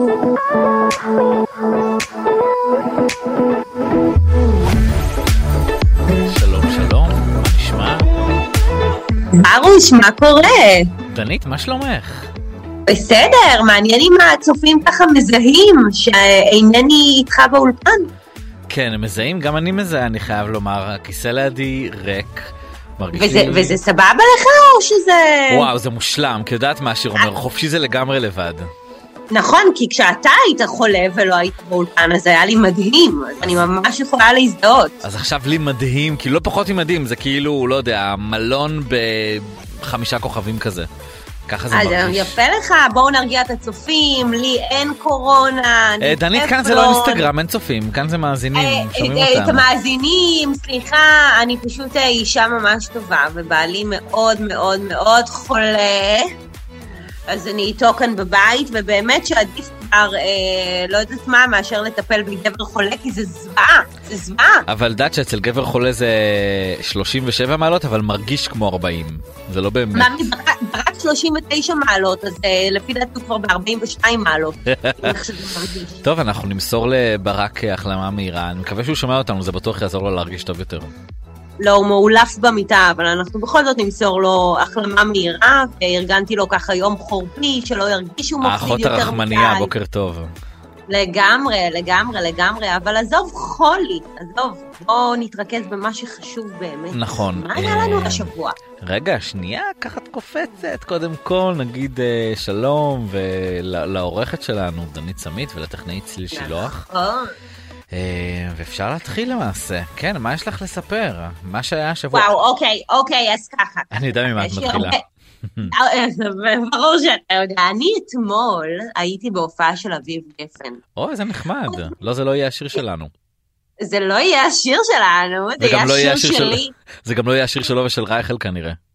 שלום, שלום, מה נשמע? ברוש, מה קורה? דנית, מה שלומך? בסדר, מעניין אם הצופים ככה מזהים שאינני איתך באולפן. כן, הם מזהים, גם אני מזהה, אני חייב לומר, הכיסא לידי ריק. מרגישים... וזה, וזה סבבה לך או שזה... וואו, זה מושלם, כי יודעת מה השיר אה. אומר, חופשי זה לגמרי לבד. נכון, כי כשאתה היית חולה ולא היית באולפן, אז היה לי מדהים, אז אני ממש יכולה להזדהות. אז עכשיו לי מדהים, כאילו לא פחות ממדהים, זה כאילו, לא יודע, מלון בחמישה כוכבים כזה. ככה זה אז מרגיש. אה, יפה לך, בואו נרגיע את הצופים, לי אין קורונה, אני אה, דנית, כאן זה לא טפלון. אינסטגרם, אין צופים, כאן זה מאזינים, אה, שומעים אה, את אותנו. המאזינים, סליחה, אני פשוט אה, אישה ממש טובה, ובעלי מאוד מאוד מאוד חולה, אז אני איתו כאן בבית, ובאמת שעדיף כבר, אה, לא יודעת מה, מאשר לטפל בגבר חולה, כי זה זוועה, זה זוועה. אבל יודעת שאצל גבר חולה זה 37 מעלות, אבל מרגיש כמו 40. זה לא באמת. אמרתי, ברק- ברק 39 מעלות, אז אה, לפי דעתי הוא כבר ב-42 מעלות. איך שזה מרגיש. טוב, אנחנו נמסור לברק החלמה מהירה, אני מקווה שהוא שומע אותנו, זה בטוח יעזור לו להרגיש טוב יותר. לא, הוא מאולף במיטה, אבל אנחנו בכל זאת נמסור לו החלמה מהירה, וארגנתי לו ככה יום חורפי, שלא ירגיש שהוא מפסיד יותר האחות מדי. הרחמנייה, בוקר טוב. לגמרי, לגמרי, לגמרי, אבל עזוב חולי, עזוב, בואו נתרכז במה שחשוב באמת. נכון. מה היה לנו אה, השבוע? רגע, שנייה, ככה את קופצת. קודם כל, נגיד אה, שלום ולעורכת שלנו, דנית סמית, ולטכנאית צליל שילוח. נכון. אה, ואפשר להתחיל למעשה. כן, מה יש לך לספר? מה שהיה השבוע... וואו, אוקיי, אוקיי, אז ככה. אני יודע ממה את יש לי מתחילה. הרבה- ברור שאתה יודע. אני אתמול הייתי בהופעה של אביב גפן. אוי, זה נחמד. לא, זה לא יהיה השיר שלנו. זה לא יהיה השיר שלנו, זה וגם לא יהיה יהיה השיר השיר של- שלי. זה גם לא יהיה השיר שלו ושל רייכל כנראה.